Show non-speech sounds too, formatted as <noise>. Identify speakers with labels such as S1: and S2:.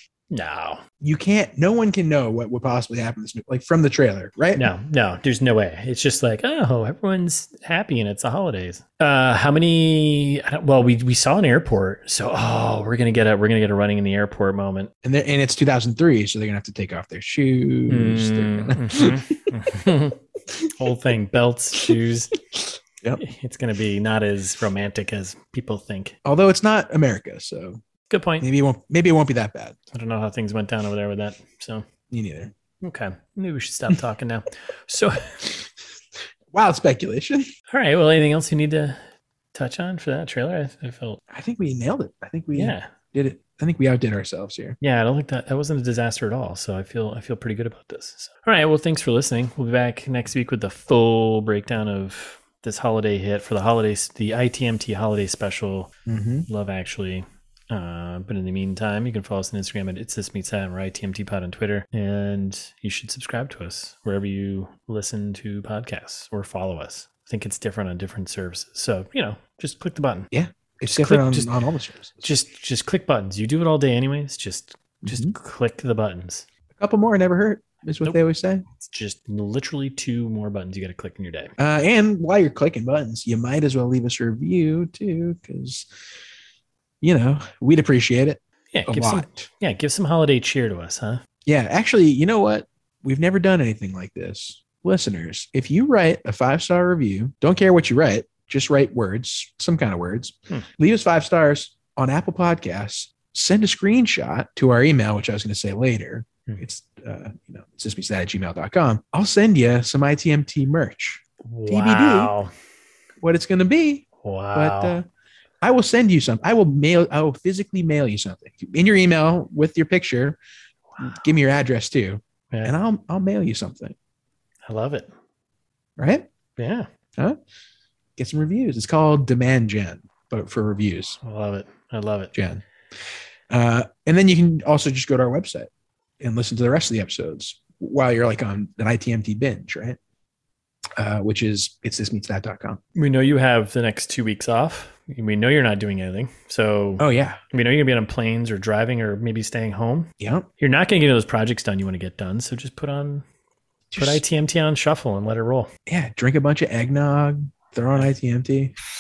S1: No,
S2: You can't. No one can know what would possibly happen. This like from the trailer, right?
S1: No, no, there's no way. It's just like, oh, everyone's happy and it's the holidays. Uh, how many? I don't, well, we we saw an airport, so oh, we're gonna get a we're gonna get a running in the airport moment.
S2: And they're, and it's 2003, so they're gonna have to take off their shoes.
S1: Mm.
S2: They're gonna-
S1: Mhm. <laughs> Whole thing, belts, shoes.
S2: Yep.
S1: It's gonna be not as romantic as people think.
S2: Although it's not America, so
S1: Good point.
S2: maybe it won't. Maybe it won't be that bad.
S1: I don't know how things went down over there with that. So
S2: Me neither.
S1: okay, maybe we should stop talking now. So all
S2: Wild speculation. <laughs>
S1: right, well, anything else you need to touch on for that trailer? I, I felt
S2: I think we nailed it. I think we
S1: yeah.
S2: did it. I think we outdid ourselves here.
S1: Yeah, I don't think that that wasn't a disaster at all. So I feel I feel pretty good about this. So- All right, well, thanks for listening. We'll be back next week with the full breakdown of this holiday hit for the holidays, the ITMT holiday special,
S2: Mm-hmm.
S1: Love Actually, Uh, but in the meantime, you can follow us on Instagram at It's This Meets That or ITMT Pod on Twitter. And you should subscribe to us wherever you listen to podcasts or follow us. I think it's different on different services. So, you know, just click the button.
S2: It's
S1: Just
S2: different
S1: click-
S2: on,
S1: just-
S2: on all the services.
S1: Just just click buttons. You do it all day anyways. Just just
S2: Mhm.
S1: click the buttons.
S2: a couple more never hurt is what
S1: Mm-hmm. Nope.
S2: they always say.
S1: It's just literally two more buttons you got to click in your day.
S2: Uh, and while you're clicking buttons, you might as well leave us a review too, because you know we'd appreciate it
S1: Yeah,
S2: a
S1: give some
S2: lot.
S1: yeah, give some holiday cheer to us, huh?
S2: Yeah, actually, you know what? We've never done anything like this. Listeners, if you write a five star review, don't care what you write, just write words, some kind of words.
S1: Hmm.
S2: Leave us five stars on Apple Podcasts. Send a screenshot to our email, which I was going to say later.
S1: Hmm.
S2: It's, uh, you know, it's just at gmail.com. I'll send you some ITMT merch.
S1: Wow.
S2: What it's going to be,
S1: Wow.
S2: but uh, I will send you some. I will mail, I will physically mail you something in your email with your picture.
S1: Wow.
S2: Give me your address too,
S1: Yeah,
S2: and I'll, I'll mail you something.
S1: I love it.
S2: right?
S1: Yeah,
S2: Get some reviews. It's called Demand Gen, but for reviews,
S1: I love it. I love it.
S2: Gen. Uh, and then you can also just go to our website and listen to the rest of the episodes while you're like on an ITMT binge, right? Uh, which is it's this meets that.com.
S1: We know you have the next two weeks off. We know you're not doing anything. So
S2: Oh, yeah.
S1: we know you're going to be on planes or driving or maybe staying home.
S2: Yeah.
S1: You're not going to get those projects done you want to get done. So just put on,
S2: Just,
S1: put ITMT on shuffle and let it roll.
S2: yeah. Drink a bunch of eggnog, throw on ITMT.